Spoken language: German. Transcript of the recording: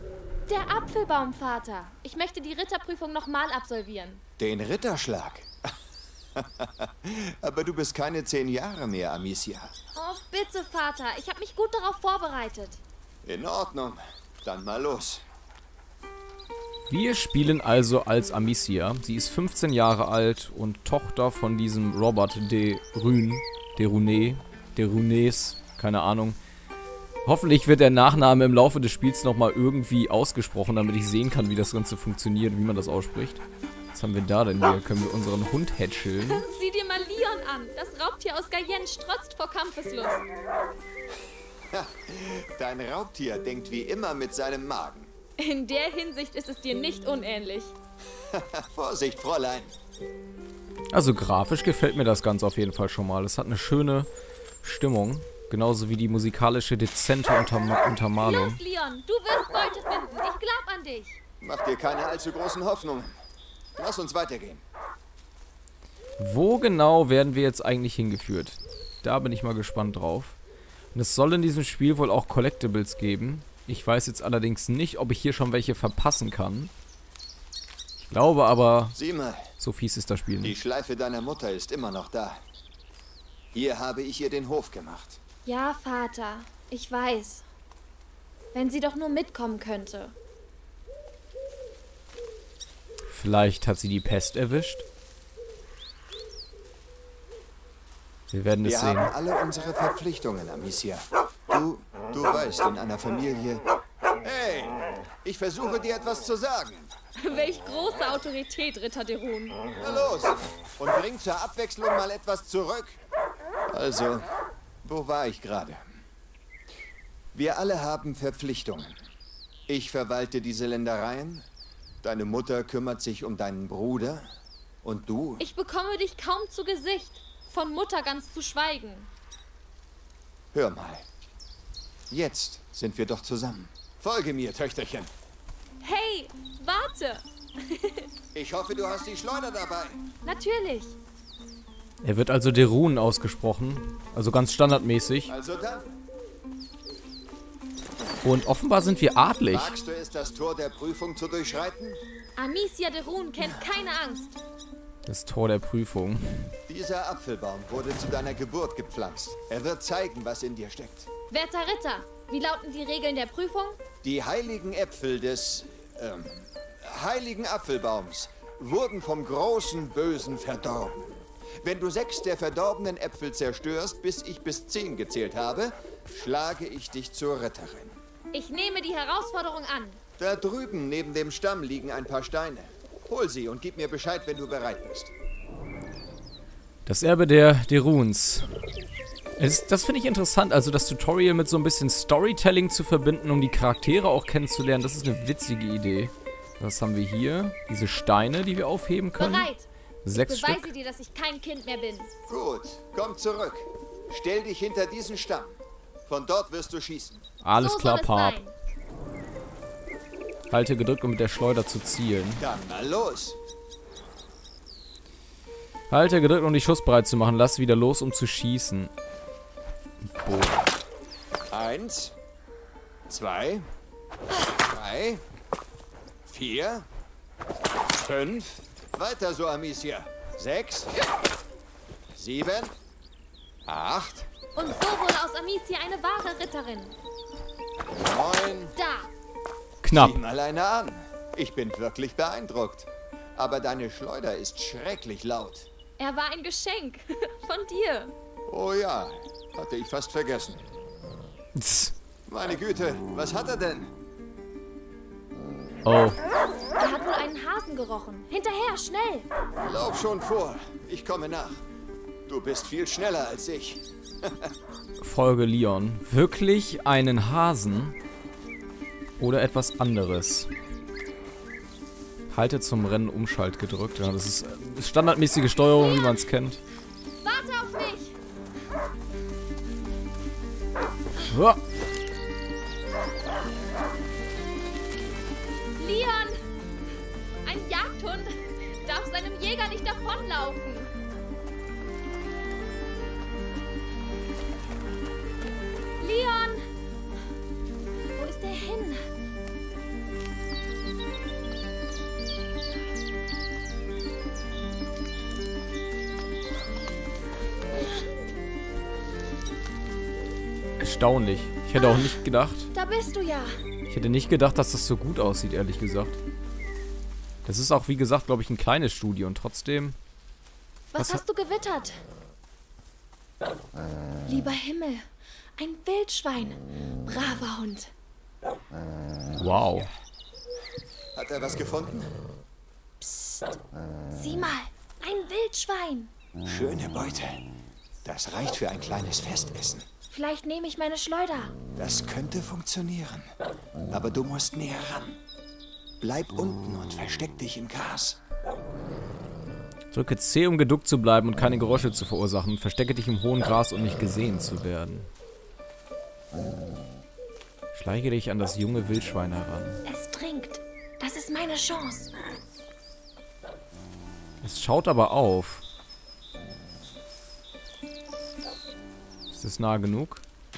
Der Apfelbaum, Vater. Ich möchte die Ritterprüfung nochmal absolvieren. Den Ritterschlag? Aber du bist keine zehn Jahre mehr, Amicia. Oh, bitte, Vater. Ich habe mich gut darauf vorbereitet. In Ordnung. Dann mal los. Wir spielen also als Amicia. Sie ist 15 Jahre alt und Tochter von diesem Robert de Rune, de Rune, de Runes, keine Ahnung. Hoffentlich wird der Nachname im Laufe des Spiels nochmal irgendwie ausgesprochen, damit ich sehen kann, wie das Ganze funktioniert, wie man das ausspricht. Was haben wir da denn hier? Können wir unseren Hund hätscheln? Sieh dir mal Leon an. Das Raubtier aus Guyenne strotzt vor Kampfeslust. Dein Raubtier denkt wie immer mit seinem Magen. In der Hinsicht ist es dir nicht unähnlich. Vorsicht, Fräulein. Also grafisch gefällt mir das Ganze auf jeden Fall schon mal. Es hat eine schöne Stimmung. Genauso wie die musikalische, dezente Unterma Untermalung. Los, Leon, du wirst Beute finden. Ich glaub an dich. Mach dir keine allzu großen Hoffnungen. Lass uns weitergehen. Wo genau werden wir jetzt eigentlich hingeführt? Da bin ich mal gespannt drauf. Und es soll in diesem Spiel wohl auch Collectibles geben. Ich weiß jetzt allerdings nicht, ob ich hier schon welche verpassen kann. Ich glaube aber, Sieh mal, so fies ist das Spiel die nicht. Schleife deiner Mutter ist immer noch da. Hier habe ich ihr den Hof gemacht. Ja, Vater. Ich weiß. Wenn sie doch nur mitkommen könnte. Vielleicht hat sie die Pest erwischt. Wir werden es Wir sehen. haben alle unsere Verpflichtungen, Amicia. Du, du weißt, in einer Familie... Hey, ich versuche dir etwas zu sagen. Welch große Autorität, Ritter Derun. Na los, und bring zur Abwechslung mal etwas zurück. Also, wo war ich gerade? Wir alle haben Verpflichtungen. Ich verwalte diese Ländereien, deine Mutter kümmert sich um deinen Bruder und du? Ich bekomme dich kaum zu Gesicht. Von Mutter ganz zu schweigen. Hör mal. Jetzt sind wir doch zusammen. Folge mir, Töchterchen. Hey, warte. Ich hoffe, du hast die Schleuder dabei. Natürlich. Er wird also Derun ausgesprochen. Also ganz standardmäßig. Also dann, Und offenbar sind wir adlig. wagst du es, das Tor der Prüfung zu durchschreiten? Amicia Derun kennt keine Angst. Das Tor der Prüfung. Dieser Apfelbaum wurde zu deiner Geburt gepflanzt. Er wird zeigen, was in dir steckt. Werter Ritter, wie lauten die Regeln der Prüfung? Die heiligen Äpfel des ähm, heiligen Apfelbaums wurden vom großen Bösen verdorben. Wenn du sechs der verdorbenen Äpfel zerstörst, bis ich bis zehn gezählt habe, schlage ich dich zur Retterin. Ich nehme die Herausforderung an. Da drüben neben dem Stamm liegen ein paar Steine. Hol sie und gib mir Bescheid, wenn du bereit bist. Das Erbe der Deruns. Es, das finde ich interessant, also das Tutorial mit so ein bisschen Storytelling zu verbinden, um die Charaktere auch kennenzulernen. Das ist eine witzige Idee. Was haben wir hier? Diese Steine, die wir aufheben können. Bereit. Sechs Beweise Stück. dir, dass ich kein Kind mehr bin. Gut, komm zurück. Stell dich hinter diesen Stamm. Von dort wirst du schießen. Alles so klar, Pap. Halte gedrückt, um mit der Schleuder zu zielen. Dann mal los. Halte gedrückt, um die Schuss bereit zu machen. Lass wieder los, um zu schießen. Boom. Eins, zwei, drei, vier, fünf. Weiter so, Amicia. Sechs, sieben, acht, Und so wurde aus Amicia eine wahre Ritterin. neun. Da. Knapp. Sieh mal eine an. Ich bin wirklich beeindruckt. Aber deine Schleuder ist schrecklich laut. Er war ein Geschenk. Von dir. Oh ja, hatte ich fast vergessen. Meine Güte, was hat er denn? Oh. Er hat wohl einen Hasen gerochen. Hinterher, schnell. Lauf schon vor. Ich komme nach. Du bist viel schneller als ich. Folge Leon. Wirklich einen Hasen? Oder etwas anderes? Halte zum Rennen Umschalt gedrückt. Ja, das ist äh, standardmäßige Steuerung, wie man es kennt. Warte auf mich. Uah. Jäger nicht davonlaufen. Leon. Wo ist er hin? Erstaunlich. Ich hätte auch nicht gedacht. Da bist du ja. Ich hätte nicht gedacht, dass das so gut aussieht, ehrlich gesagt. Das ist auch, wie gesagt, glaube ich, ein kleines Studio und trotzdem. Was, Was ha- hast du gewittert? Lieber Himmel, ein Wildschwein. Braver Hund. Wow. Hat er was gefunden? Sieh mal, ein Wildschwein. Schöne Beute. Das reicht für ein kleines Festessen. Vielleicht nehme ich meine Schleuder. Das könnte funktionieren. Aber du musst näher ran. Bleib unten und versteck dich im Gras. Drücke C, um geduckt zu bleiben und keine Geräusche zu verursachen. Verstecke dich im hohen Gras, um nicht gesehen zu werden. Schleiche dich an das junge Wildschwein heran. Es trinkt. Das ist meine Chance. Es schaut aber auf. Ist es nah genug?